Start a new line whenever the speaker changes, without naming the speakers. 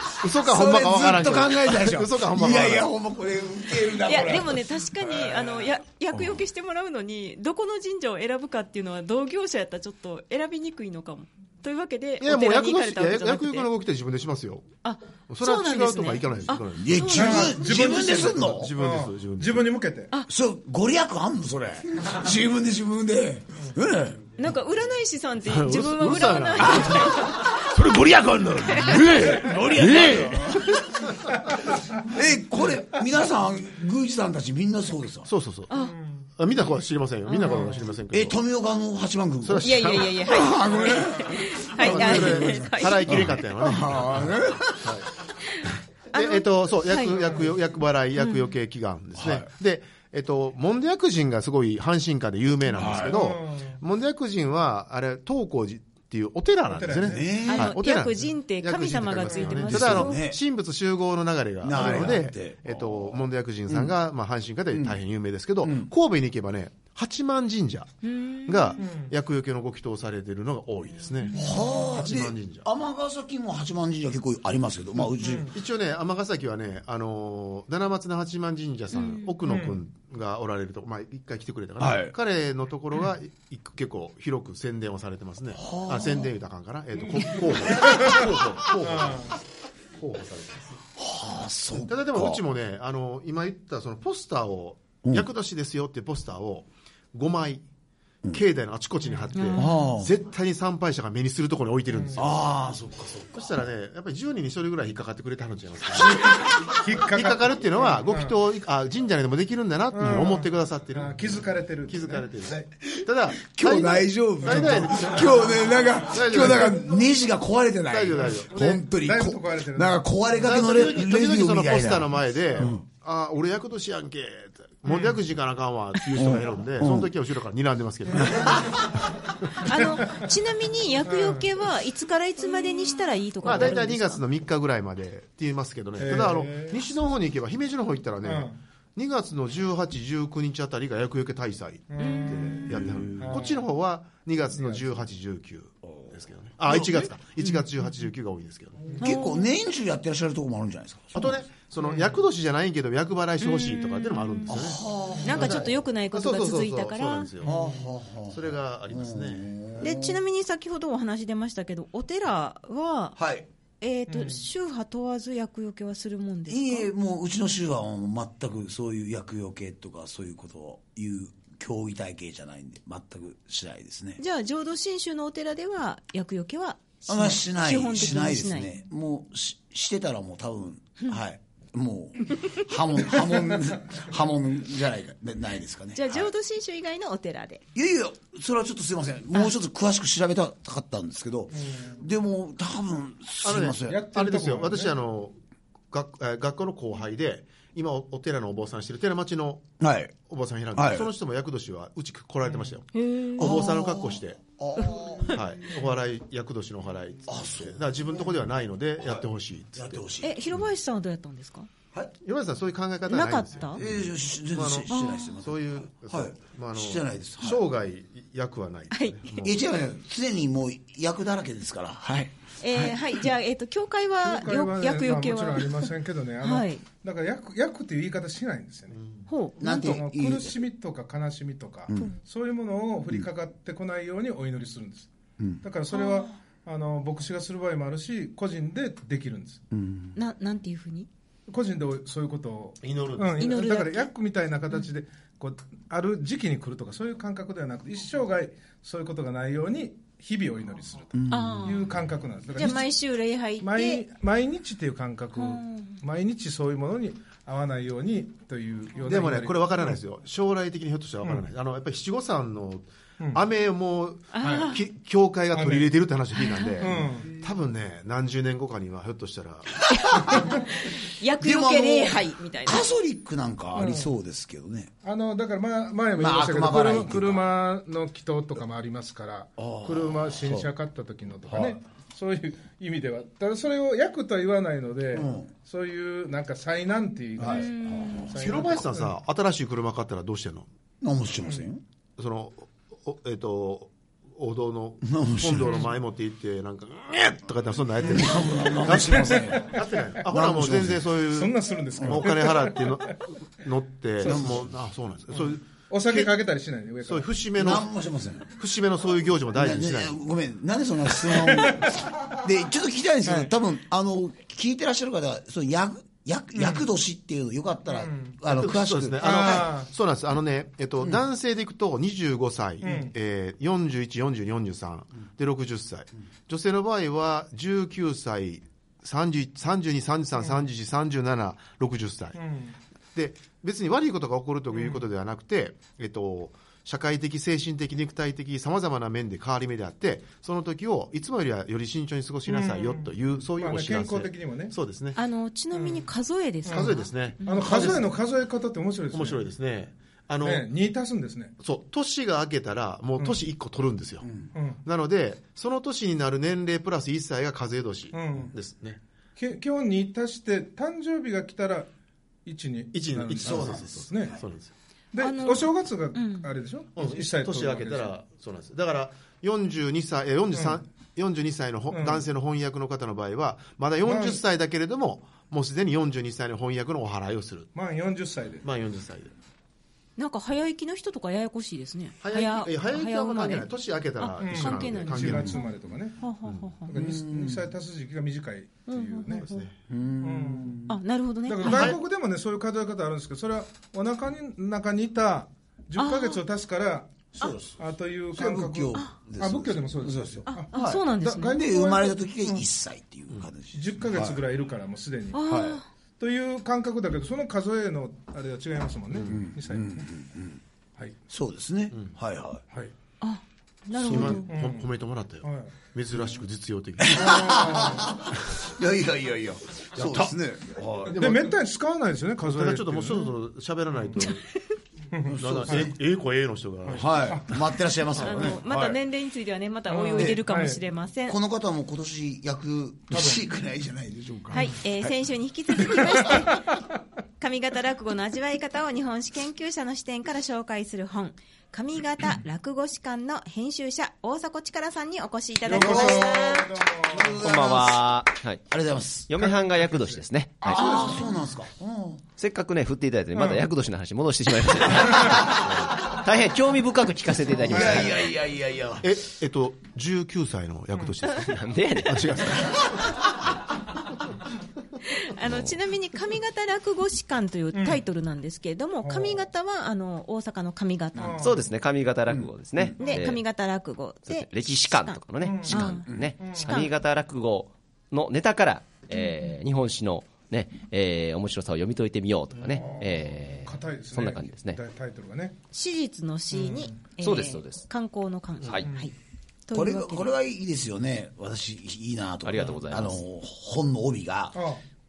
嘘かほんまかわからんけど。
それずっと考えたでしょ
嘘かほんまか
い
わ
や
からん
いやほんまこれ受けるないこ
や
れ
でもね確かにあのや厄除けしてもらうのにどこの神社を選ぶかっていうのは同業者やったらちょっと選びにくいのかもというわけで
いや、
お
もう
寺
役
に行かれ
年、
たわけじゃな
役
く
行く
て
の動きって自分でしますよ。
あ
それは
うな
違
んで
う
す
と
ね
か行かないです。行
あ
かないです
いや自分自分ですんの
自分です、自分です。
自分に向けて
そうご利益あんのそれ自分で自分でうん
なんか占い師さん って自分は
うるさい
占
ない
それご利益あんのええご利益あんのえこれ皆さん宮司さんたちみんなそうですよ
そうそうそう。あ見た子は知りませんよ。見た子は知りませんけ
え
ど。
富岡の八幡宮そ
れはい
やいやいや いや
あごめん
はいはいはい
払いきれんかったよね。
あね
でえっと、そう、
はい
役、役よ、役払い、役余計祈願ですね。で、えっと、門ンデ薬人がすごい阪神家で有名なんですけど、門ンデ薬人は、あれ、東光寺っていうお寺なんですね。
ね
はい
あの薬人って神様がついてます
よね
ただ、あの
ですよね、
神仏集合の流れがあるの
流れがあって
で、えっと、門ンデ薬人さんが、まあ、阪神家で大変有名ですけど、神戸に行けばね、八幡神社が厄除けのご祈祷されてるのが多いですね。
はあで
八幡神社
尼崎も八幡神社結構ありますけどまあうち
一応ね、尼崎はね、あのー七松の八幡神社さん、奥野君がおられるとこ、まあ、一回来てくれたから、
はい
彼のところが、い結構広く宣伝をされてますね。あ宣伝言うたらあかんかな。えっ、と、こ候補。候補。候補。候補されてます。
あそった
だでも、うちもね、あの今言った、そのポスターを、厄年ですよっていうポスターを、5枚、境内のあちこちに貼って、
ああ
絶対に参拝者が目にするところに置いてるんですよ。
ああ、そっかそっか。
そしたらね、やっぱり10人に1人ぐらい引っかかってくれたのじゃないですか。
引っかか
引っかかるっていうのは、ご祈祷、あ神社でもできるんだなっていうふうに思ってくださってる。
あ気づかれてる、
気づかれてる
はい。
ただ、
今日大丈夫今
大
日ね、なん
大
か、
大丈
今
夫
日なんか、ネジが壊れてない。
大丈夫大丈夫
本当に。
だいぶ
こ
壊れてる
なんか壊れかけのレレビ
時
ュ
々時々
ー
その
みた
ポ
い
スターの
な。
前で、あー俺役年やんけって、もう役時かなあかんわっていう人がいるんで、その時は後ろから睨んでますけど、
あのちなみに薬用系はいつからいつまでにしたらいいと
ま
か
あ
ある
大
ん
体2
です
月
か
の3日ぐらいまでって言いますけどね、ただあの
へ、ー
西の方に行けば、姫路の方行ったらね、2月の18、19日あたりが厄除け大祭ってやってはる、こっちの方は2月の18、19ですけどね、あ1月か、1月18、19が多いですけどね。
結構年中やってらっしゃるところもあるんじゃないですか。
あとね、その厄年じゃないけど、厄払いしてほしいとかっていうのもあるんですよね。
なんかちょっと良くないことが続い
そ
たか
うそうそうそうなん
ら
です
あ
よ。
はは
それがありますね。
でちなみに先ほどお話出ましたけどお寺は、
はい。
えーと宗派問わず薬用系はするもんですか
いいえ、もううちの州はもう全くそういう薬用系とかそういうことを言う競技体系じゃないんで、全くしないですね。
じゃあ浄土真宗のお寺では薬用系は
あんまりしない、
基本的
しないで
に
すね。もうし、してたらもう多分、はい。もう、波紋、 波紋、波紋じゃないか、でないですかね。
じゃあ
はい
浄土真宗以外のお寺で、
いやいや、それはちょっとすいません。もうちょっと詳しく調べたかったんですけど、でも多分、す
あ
い
の
ません。
や
ね
っ、て
あれ
る
で
と
すよ。
ころね
私、あの、学えー学校の後輩で、今おお寺のお坊さんしてる寺町の
はい。
お坊さん開くん
はい
その人も厄年はうち来られてましたよ。お坊さんの格好して。はい、お祓い、厄年のお祓いっつって、だから自分のとこではないので、やってほしいっつ
や
っ
ってて、ほしい。
え広林さんはどうやったんですか
岩井さん、そういう考え方は
な
な
か
いんで
っ
すよ
た
えー、し全然ししてないですよ。
そういう、
はい
まあ、あの
してないですはい
生涯役はない、
はい
もう
え、違うよ。常にもう役だらけですから。はい。
えーはい、じゃあ、えー、と教会は
教会はね
薬用系
まあもちろん
は
ありませんけどね、あの
はい
だから薬薬っていう言い方しないんですよね、
ほう
なん
その
て言う
苦しみとか悲しみとか、そういうものを降りかかってこないようにお祈りするんです、だからそれはあの牧師がする場合もあるし、個人でできるんです、
ななんていうふうに
個人でそういうことを、
祈るんです
うん
祈るだ
だ
け
から薬みたいな形でこう、ある時期に来るとか、そういう感覚ではなくて、一生涯そういうことがないように、日々お祈りすると
あ
いう感覚なんです。だか
じゃ
ら
あ毎週礼拝行って
毎毎日っていう感覚、毎日そういうものに合わないようにというような
でもね、これ分からないです
よ、
よ、将来的にひょっとしたら分からない、あのやっぱり七五三の雨をもう、き教会が取り入れてるって話を聞いたんで、多分ね、何十年後かには、ひょっとしたら、
薬用系礼拝みたいな
カソリックなんかありそうですけどね。
あのだから、まあ、前も言いましたけど、
まあ悪魔払いっていう
車
か
車の祈祷とかもありますから、車、新車買った時のとかね、そういう意味では、ただそれを役とは言わないので、そういうなんか災難っていうか、
広林さんさ、新しい車買ったらどうしてんの
何もしてませんよ。
そのおえっ、と王道の本堂の前持って行ってなんか「えっ!」とかってそんなんやってるやってないあほらもう全然そういう
そんなんするんですか
もうお金払っての乗ってもうあそうなんです、そういう
お酒かけたりしないね、上か
そうい
ら
う。節目の
何もしてません。
節目のそういう行事も大事にしない
ねねごめん、なんでそんな質問をで、ちょっと聞きたいんですけど、多分、あの、聞いてらっしゃる方は、その、や、や、厄年っていうの、よかったら、あの、詳し
そう
く。
ですね。
あの
あの、そうなんです。あのね、えっと、男性でいくと25歳、えー、41、40、43で60歳。女性の場合は19歳、30 32、33、31、37、60歳。で、別に悪いことが起こるということではなくて、えっと、社会的、精神的、肉体的、さまざまな面で変わり目であって、その時をいつもよりはより慎重に過ごしなさいよという、そうい
まあ
うお
ね
知らせ。
健康的にもね
そうですね。
あのちなみに数えですか、
数えですね。
あの数えの数え方って面白いですね。
面白いですね。あの、
ね、2足すんですね。
そう、年が明けたら、もう年1個取るんですよ。
うん
なので、その年になる年齢プラス1歳が風邪
うん
年ですね。
け基本に足して誕生日が来たら1に
一
なるん
に、
です
そうそうそうそう。
ね
そうなんですよ。
で
あの
お正月があれでしょ、
うん
一切
年明けたら、そうなんです。だから、42歳、え、43、42歳のほ、
うん
男性の翻訳の方の場合は、まだ40歳だけれども、もうすでに42歳の翻訳のお払いをする。
満40歳で
まあ40歳で。
なんか早生きの人とかややこしいですね
早い、え早い期は
生
関
ま
係
れ
ない。年明けたら
あ
一緒なので
関係ない
1月生まれとかね
はははは
だから 2, 歳足す時期が短いっていうね、
ですね。
うん
あなるほどね
だか
あ
ら外国でもねそういう数え方あるんですけどそれはお腹に中にいた10ヶ月を足すから
そうです。
あという
それ
感
は
覚
仏教
あ仏教でもそうです
そうですよ。
あ、あそうなんです
だ
ね。
外
で、生まれた時が1歳っていう感じ。
10ヶ月ぐらいいるから、もうすでに、
あー
という感覚だけど、その数えのあれは違いますもんね、2歳ってね。はい
そうですね。はいは
はい
あ、なるほど。
今、ほ褒めてもらったよ
は。
珍しく実用的。
い。いやいやいやいや、そうですね。はい
で、めったに使わないですよね、数え
た
て
だちょっともうそろそろ喋らないと、なんだえええ子ええの人が、
はい。待ってらっしゃいますか
あ
らね
の。また年齢についてはね、またお湯を入れるかもしれません。
この方も今年約年くらいじゃないでしょうか。
はい、えー先週に引き続きまして、上方落語の味わい方を日本史研究者の視点から紹介する本、上方落語史館の編集者、大迫力さんにお越しいただきまし
どう
た。
も
こんばんは。はい。
ありがとうございます。
嫁はんが厄年ですね。はい。
ああ、そうなんですか。うん
せっかくね、振っていただいてね、また厄年の話戻してしまいまし たね。大変興味深く聞かせていただきま
い
した
やいやいやいやいや。
ええっと、19歳の役 年ですか、。
なんでやねん
あ違う
あの、ちなみに上方落語史館というタイトルなんですけれども、上方は、あの、大阪の上方
そうですね、上方落語ですね。え
で、
ー
上方落語
そうです
で
ね、歴史観とかのね、史観ね、上方落語のネタから、えー日本史のね、えー面白さを読み解いてみようとかね、えー
硬いですね。
そんな感じですね。
タイトルがね。
史実の史に、えー
そうですそうです
観光の観。
はい
と
こ
い
れ
う
が
わけで
これはいいですよね、私、いいなと
ありがとうございます
あの本の帯が
あ、